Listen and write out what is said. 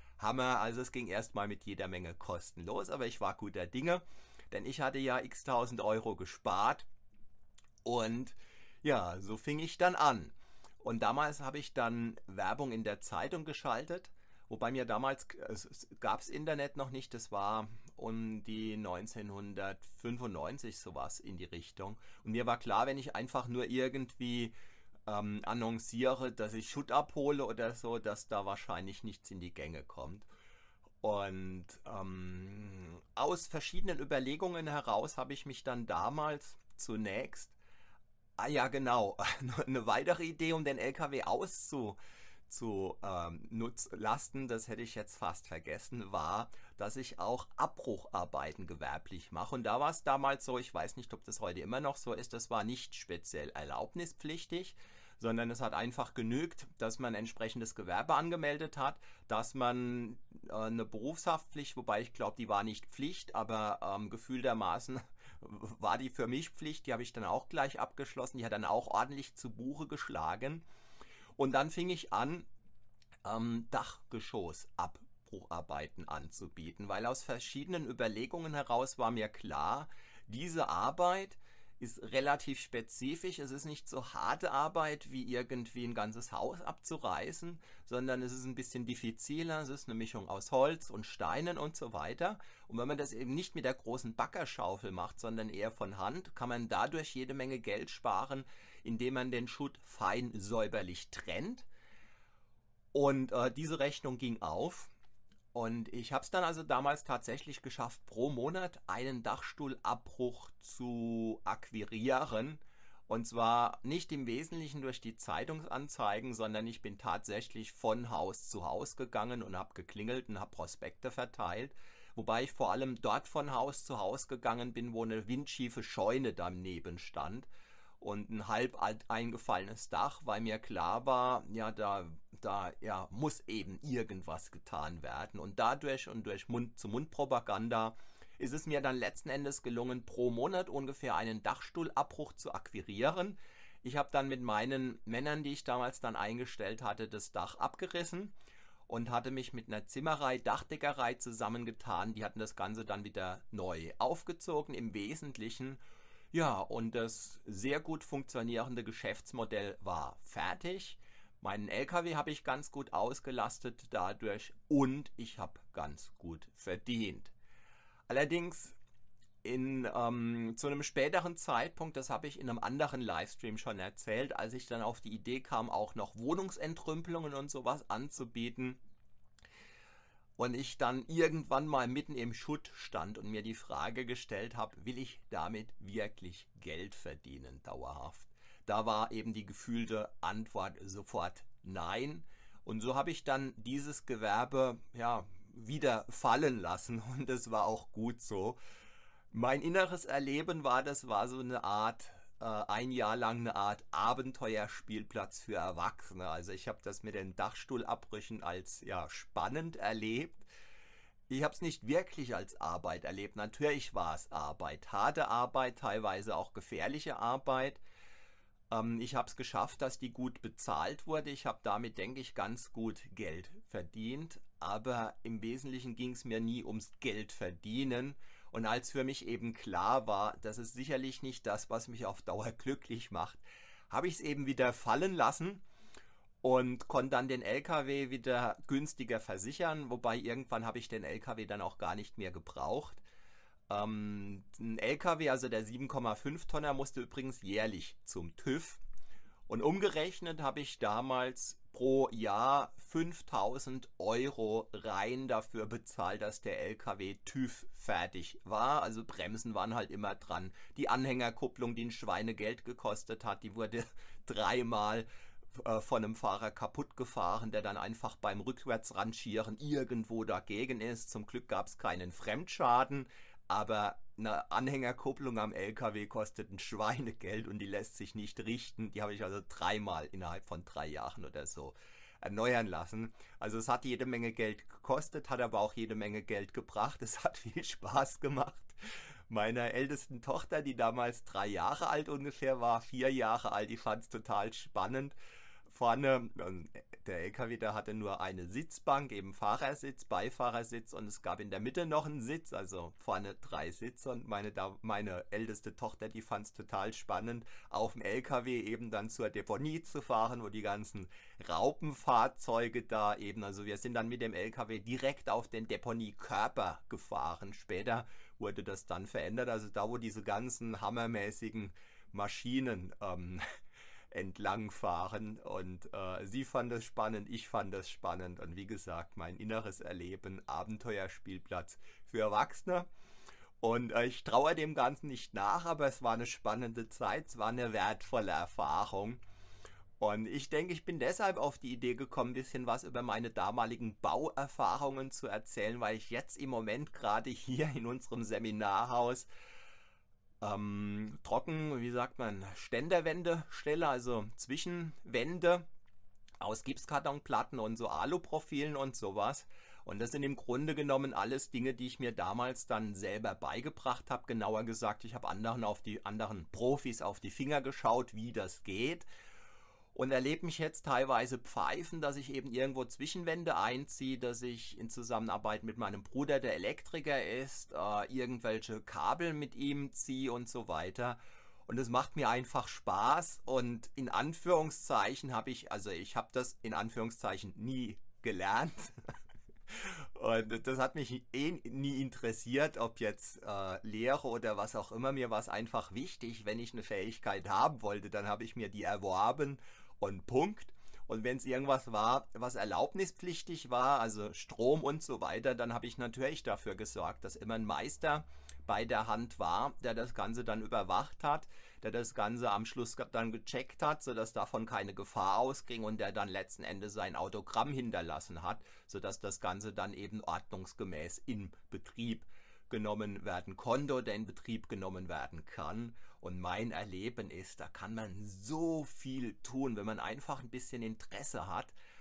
Hammer, also es ging erstmal mit jeder Menge Kosten los, aber ich war guter Dinge, denn ich hatte ja x tausend Euro gespart und ja, so fing ich dann an. Und damals habe ich dann Werbung in der Zeitung geschaltet, wobei mir damals gab es Internet noch nicht, das war um die 1995 sowas in die Richtung. Und mir war klar, wenn ich einfach nur irgendwie ähm, annonciere, dass ich Schutt abhole oder so, dass da wahrscheinlich nichts in die Gänge kommt. Und ähm, aus verschiedenen Überlegungen heraus habe ich mich dann damals zunächst Ah ja, genau. Eine weitere Idee, um den LKW auszu zu ähm, lasten, das hätte ich jetzt fast vergessen, war, dass ich auch Abbrucharbeiten gewerblich mache. Und da war es damals so, ich weiß nicht, ob das heute immer noch so ist, das war nicht speziell erlaubnispflichtig, sondern es hat einfach genügt, dass man entsprechendes Gewerbe angemeldet hat, dass man äh, eine Berufshaftpflicht, wobei ich glaube, die war nicht Pflicht, aber ähm, gefühltermaßen war die für mich Pflicht, die habe ich dann auch gleich abgeschlossen, die hat dann auch ordentlich zu Buche geschlagen. Und dann fing ich an, ähm, Dachgeschossabbrucharbeiten anzubieten, weil aus verschiedenen Überlegungen heraus war mir klar, diese Arbeit ist relativ spezifisch. Es ist nicht so harte Arbeit wie irgendwie ein ganzes Haus abzureißen, sondern es ist ein bisschen diffiziler. Es ist eine Mischung aus Holz und Steinen und so weiter. Und wenn man das eben nicht mit der großen Baggerschaufel macht, sondern eher von Hand, kann man dadurch jede Menge Geld sparen, indem man den Schutt fein säuberlich trennt. Und äh, diese Rechnung ging auf. Und ich habe es dann also damals tatsächlich geschafft, pro Monat einen Dachstuhlabbruch zu akquirieren. Und zwar nicht im Wesentlichen durch die Zeitungsanzeigen, sondern ich bin tatsächlich von Haus zu Haus gegangen und habe geklingelt und habe Prospekte verteilt. Wobei ich vor allem dort von Haus zu Haus gegangen bin, wo eine windschiefe Scheune daneben stand und ein halb eingefallenes Dach, weil mir klar war, ja, da, da ja, muss eben irgendwas getan werden. Und dadurch und durch Mund-zu-Mund-Propaganda ist es mir dann letzten Endes gelungen, pro Monat ungefähr einen Dachstuhlabbruch zu akquirieren. Ich habe dann mit meinen Männern, die ich damals dann eingestellt hatte, das Dach abgerissen und hatte mich mit einer Zimmerei, Dachdeckerei zusammengetan. Die hatten das Ganze dann wieder neu aufgezogen, im Wesentlichen ja, und das sehr gut funktionierende Geschäftsmodell war fertig. Meinen LKW habe ich ganz gut ausgelastet dadurch und ich habe ganz gut verdient. Allerdings in, ähm, zu einem späteren Zeitpunkt, das habe ich in einem anderen Livestream schon erzählt, als ich dann auf die Idee kam, auch noch Wohnungsentrümpelungen und sowas anzubieten, und ich dann irgendwann mal mitten im Schutt stand und mir die Frage gestellt habe, will ich damit wirklich Geld verdienen dauerhaft? Da war eben die gefühlte Antwort sofort nein. Und so habe ich dann dieses Gewerbe ja wieder fallen lassen und es war auch gut so. Mein inneres Erleben war, das war so eine Art, äh, ein Jahr lang eine Art Abenteuerspielplatz für Erwachsene. Also ich habe das mit den Dachstuhlabbrüchen als ja spannend erlebt. Ich habe es nicht wirklich als Arbeit erlebt. Natürlich war es Arbeit, harte Arbeit, teilweise auch gefährliche Arbeit. Ähm, ich habe es geschafft, dass die gut bezahlt wurde. Ich habe damit, denke ich, ganz gut Geld verdient. Aber im Wesentlichen ging es mir nie ums Geld verdienen. Und als für mich eben klar war, das ist sicherlich nicht das, was mich auf Dauer glücklich macht, habe ich es eben wieder fallen lassen und konnte dann den LKW wieder günstiger versichern, wobei irgendwann habe ich den LKW dann auch gar nicht mehr gebraucht. Ähm, ein LKW, also der 7,5 Tonner, musste übrigens jährlich zum TÜV. Und umgerechnet habe ich damals pro Jahr 5000 Euro rein dafür bezahlt, dass der LKW TÜV fertig war. Also Bremsen waren halt immer dran. Die Anhängerkupplung, die ein Schweinegeld gekostet hat, die wurde dreimal äh, von einem Fahrer kaputt gefahren, der dann einfach beim Rückwärtsrangieren irgendwo dagegen ist. Zum Glück gab es keinen Fremdschaden aber eine Anhängerkupplung am LKW kostet ein Schweinegeld und die lässt sich nicht richten. Die habe ich also dreimal innerhalb von drei Jahren oder so erneuern lassen. Also es hat jede Menge Geld gekostet, hat aber auch jede Menge Geld gebracht. Es hat viel Spaß gemacht. Meiner ältesten Tochter, die damals drei Jahre alt ungefähr war, vier Jahre alt, die fand es total spannend vorne, ähm, der LKW, der hatte nur eine Sitzbank, eben Fahrersitz, Beifahrersitz und es gab in der Mitte noch einen Sitz, also vorne drei Sitze und meine, meine älteste Tochter, die fand es total spannend, auf dem LKW eben dann zur Deponie zu fahren, wo die ganzen Raupenfahrzeuge da eben, also wir sind dann mit dem LKW direkt auf den Deponiekörper gefahren. Später wurde das dann verändert, also da, wo diese ganzen hammermäßigen Maschinen ähm, entlangfahren. Und äh, sie fand es spannend, ich fand es spannend. Und wie gesagt, mein inneres Erleben, Abenteuerspielplatz für Erwachsene. Und äh, ich traue dem Ganzen nicht nach, aber es war eine spannende Zeit, es war eine wertvolle Erfahrung. Und ich denke, ich bin deshalb auf die Idee gekommen, ein bisschen was über meine damaligen Bauerfahrungen zu erzählen, weil ich jetzt im Moment gerade hier in unserem Seminarhaus ähm, trocken, wie sagt man, Ständerwände stelle, also Zwischenwände aus Gipskartonplatten und so Aluprofilen und sowas. Und das sind im Grunde genommen alles Dinge, die ich mir damals dann selber beigebracht habe. Genauer gesagt, ich habe anderen auf die anderen Profis auf die Finger geschaut, wie das geht und erlebe mich jetzt teilweise pfeifen, dass ich eben irgendwo Zwischenwände einziehe, dass ich in Zusammenarbeit mit meinem Bruder, der Elektriker ist, äh, irgendwelche Kabel mit ihm ziehe und so weiter. Und es macht mir einfach Spaß und in Anführungszeichen habe ich, also ich habe das in Anführungszeichen nie gelernt. Und das hat mich eh nie interessiert, ob jetzt äh, Lehre oder was auch immer. Mir war es einfach wichtig, wenn ich eine Fähigkeit haben wollte, dann habe ich mir die erworben und Punkt. Und wenn es irgendwas war, was erlaubnispflichtig war, also Strom und so weiter, dann habe ich natürlich dafür gesorgt, dass immer ein Meister bei der Hand war, der das Ganze dann überwacht hat, der das Ganze am Schluss dann gecheckt hat, sodass davon keine Gefahr ausging und der dann letzten Endes sein Autogramm hinterlassen hat, sodass das Ganze dann eben ordnungsgemäß in Betrieb genommen werden konnte oder in Betrieb genommen werden kann. Und mein Erleben ist, da kann man so viel tun, wenn man einfach ein bisschen Interesse hat.